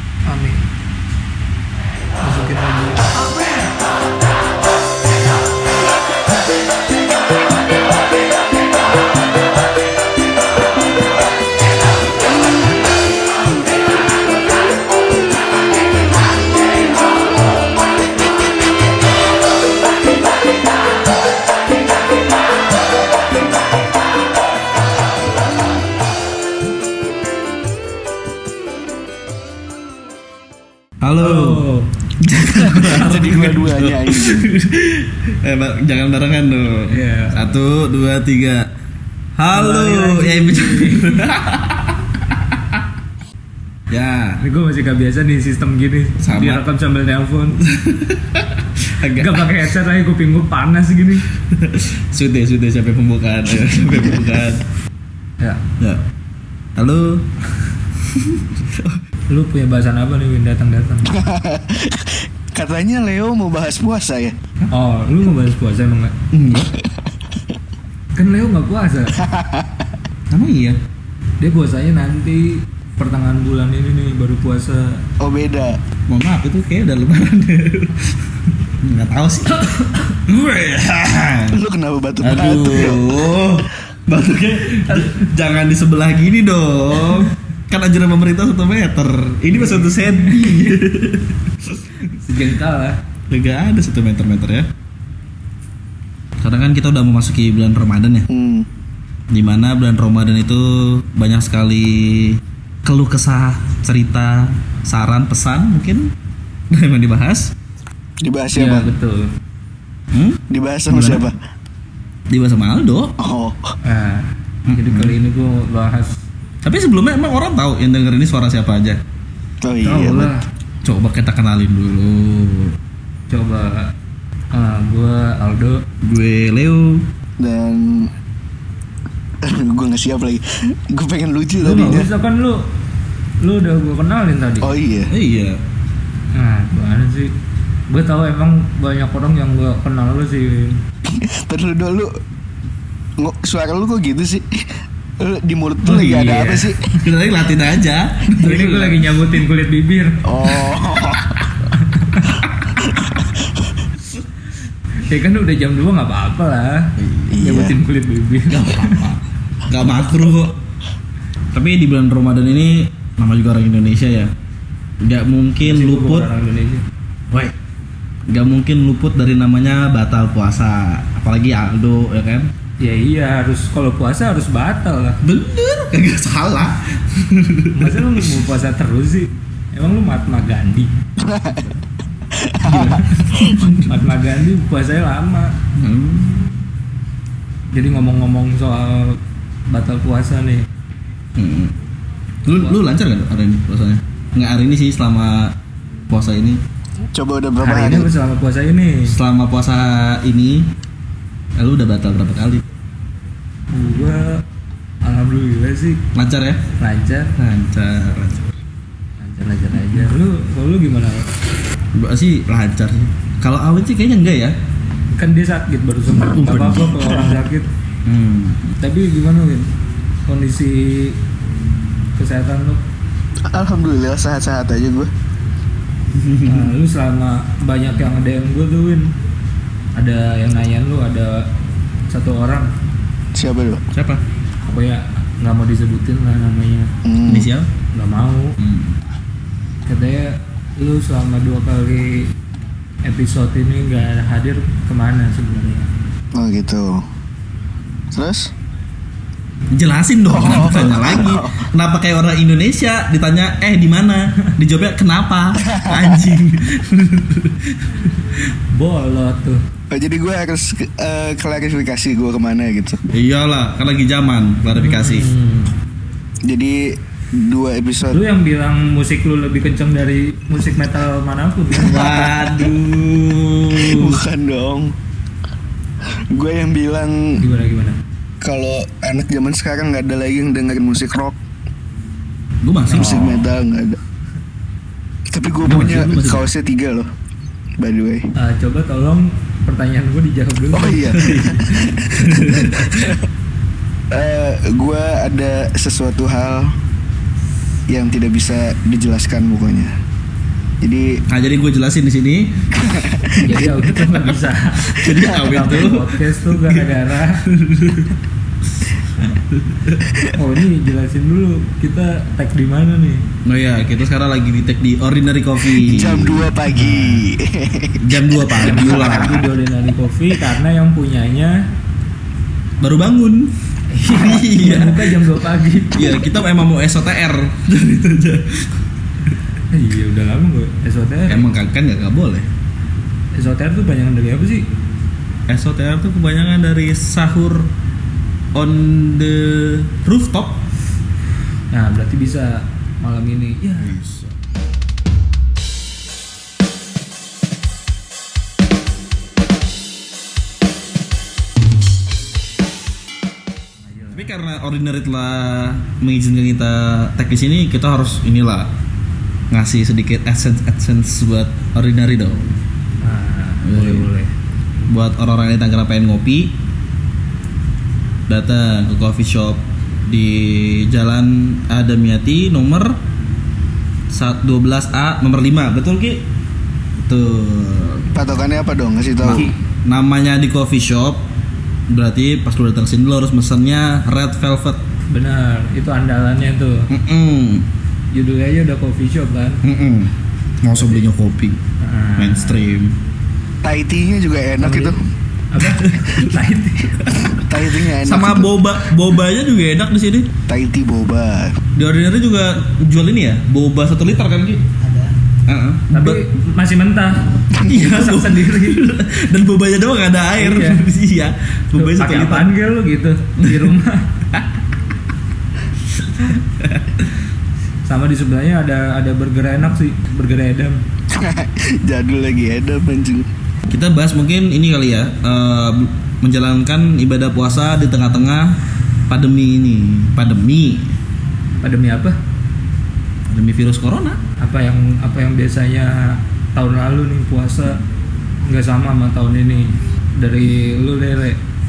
Amin. Masukin lagi. Halo. Jadi dua-duanya aja. Eh, ba- jangan barengan dong. Iya. Satu, dua, tiga. Halo. Kembali lagi. Ya, ibu- ya. Gue masih gak biasa nih sistem gini. Sama. Direkam sambil telepon. Agak Gak pakai headset aja kuping gue panas gini. sudah sudah sampai pembukaan ya, sampai pembukaan. Ya. Ya. Halo. Lu punya bahasan apa nih Win datang-datang? Katanya Leo mau bahas puasa ya. Oh, lu mau bahas puasa emang gak? Kan Leo gak puasa. Emang iya? Dia puasanya nanti pertengahan bulan ini nih baru puasa. Oh beda. Mohon maaf itu kayak udah lebaran Nggak tahu sih Lu kenapa batuk-batuk? Leo? Aduh Batuknya j- Jangan di sebelah gini dong Kan ajaran pemerintah satu meter Ini mah satu senti Sejengkal ya. lah. Gak ada satu meter-meter ya Karena kan kita udah memasuki bulan Ramadan ya Hmm. Dimana bulan Ramadan itu banyak sekali keluh kesah, cerita, saran, pesan mungkin yang mau dibahas Dibahas Iya, siapa? betul. hmm? Dibahas sama Gimana? siapa? Dibahas sama Aldo Oh. Nah, jadi kali ini gue bahas Tapi sebelumnya emang orang tahu yang denger ini suara siapa aja. Oh iya. Tahu Bet. lah. Coba kita kenalin dulu. Coba ah, gue Aldo Gue Leo. Dan gue nggak siap lagi. Gue pengen lucu Lu nggak tadinya. usah kan lu Lu udah gue kenalin tadi Oh iya. Eh, iya. Nah gimana sih Gue tahu emang banyak orang yang gue kenal lu sih Terus dulu Ngo- suara lu kok gitu sih? Lu Di mulut lu Oh lagi ada iya. apa sih? Kita tadi latihan aja. Jadi gue lagi nyabutin kulit bibir Oh. Ya kan udah jam 2 gak apa-apa lah Iya. Nyabutin kulit bibir Gak apa-apa. Gak makro kok. Tapi di bulan Ramadan ini nama juga orang Indonesia ya. Gak mungkin luput. Orang Indonesia Woi. Gak mungkin luput dari namanya batal puasa. Apalagi Aldo ya kan. Ya iya harus kalau puasa harus batal lah Bener, kagak salah. Masa lu mau puasa terus sih Emang lu Mahatma Gandhi Gila. Mahatma Gandhi puasanya lama Hmm. Jadi ngomong-ngomong soal batal puasa nih, Hmm. Lu, lu lancar gak hari ini puasanya? Nggak hari ini sih selama puasa ini Coba udah berapa hari hari? ini apa selama puasa ini, Selama puasa ini eh, Lu udah batal berapa kali? gua alhamdulillah sih Lancar ya? lancar, Lancar, lancar lancar lancar aja. Lu, kalau lu gimana? Gua sih lancar sih Kalau awet sih kayaknya enggak ya Kan dia sakit baru sembuh. Gak apa-apa kalau orang sakit. Hmm Tapi gimana Win? Kondisi kesehatan lu? Alhamdulillah sehat-sehat aja gue. Nah, lu selama banyak yang DM gue tuh Win, ada yang nanya lu ada satu orang, Siapa lu? Siapa? pokoknya nggak mau disebutin lah namanya, Hmm. Inisial? nggak mau. Hmm. katanya lu selama dua kali episode ini nggak hadir kemana sebenarnya Oh gitu. Terus? Jelasin dong, Oh. kenapa tanya lagi Kenapa kayak orang Indonesia ditanya Eh di mana? Dijawabnya kenapa? Anjing bolot tuh Oh, jadi gue harus eh, klarifikasi gue kemana gitu. Iyalah, kan lagi zaman klarifikasi Hmm. Jadi dua episode lu yang bilang musik lu lebih kenceng dari musik metal manapun kan? Waduh. bukan dong. Gue yang bilang gimana gimana kalau anak zaman sekarang nggak ada lagi yang dengerin musik rock, Gue masih musik metal nggak ada. Tapi gue Lu punya masih- lu masih- kaosnya tiga loh. By the way. Ah, coba tolong pertanyaan gue dijawab dulu. Oh iya. Eh, gue ada sesuatu hal yang tidak bisa dijelaskan pokoknya. Jadi Nah jadi gue jelasin di sini. Jadi aku tuh nggak bisa. Jadi Awin Tapi tuh podcast tuh gara-gara. oh ini jelasin dulu kita tag di mana nih? Oh iya, kita sekarang lagi di tag di Ordinary Coffee. jam 2 pagi. Jam 2 pagi lah. Lagi Dolinari Coffee karena yang punyanya Baru bangun. iya. buka jam 2 pagi. Iya, kita emang mau SOTR. Jadi itu aja. Eh, Iya udah lama gue SOTR. Emang kan kan nggak nggak boleh. SOTR tuh banyak dari apa sih? SOTR tuh kebanyakan dari sahur on the rooftop. Nah berarti bisa malam ini. Ya. Tapi karena ordinary telah mengizinkan kita tag di sini, kita harus inilah ngasih sedikit essence essence buat ordinary dong. Nah, Iya, boleh iya. boleh. Buat orang-orang yang Tangerang pengen ngopi, datang ke coffee shop di Jalan Adamiati nomor 12A nomor 5, betul Ki? Betul. Patokannya apa dong? Kasih tahu. Nah, namanya di coffee shop berarti pas lu datang sini lu harus mesennya red velvet. Benar, itu andalannya tuh. Mm-mm. Judulnya aja udah coffee shop kan. Mm-mm. Nggak usah belinya kopi Nah, mainstream. Thai tea-nya juga enak Tapi- itu. Apa? Nah, Thai tea. Thai tea-nya enak. Sama itu. boba bobanya juga enak di sini. Thai tea boba. Di ordinary juga jual ini ya, boba satu liter kan Ki? Ada. Tapi masih mentah. Iya, Masak Bu. sendiri. Dan bobanya doang nggak ada air. Iya. Iya. Bobanya satu Pakai liter. apaan gel lu gitu di rumah. Sama di sebelahnya ada ada burger enak sih, burger Edam. Jadul lagi ada anjing. Kita bahas mungkin ini kali ya, eh, menjalankan ibadah puasa di tengah-tengah pandemi ini. Pandemi Pandemi apa? demi virus corona. Apa yang apa yang biasanya tahun lalu nih puasa nggak sama sama tahun ini. Dari lu Rere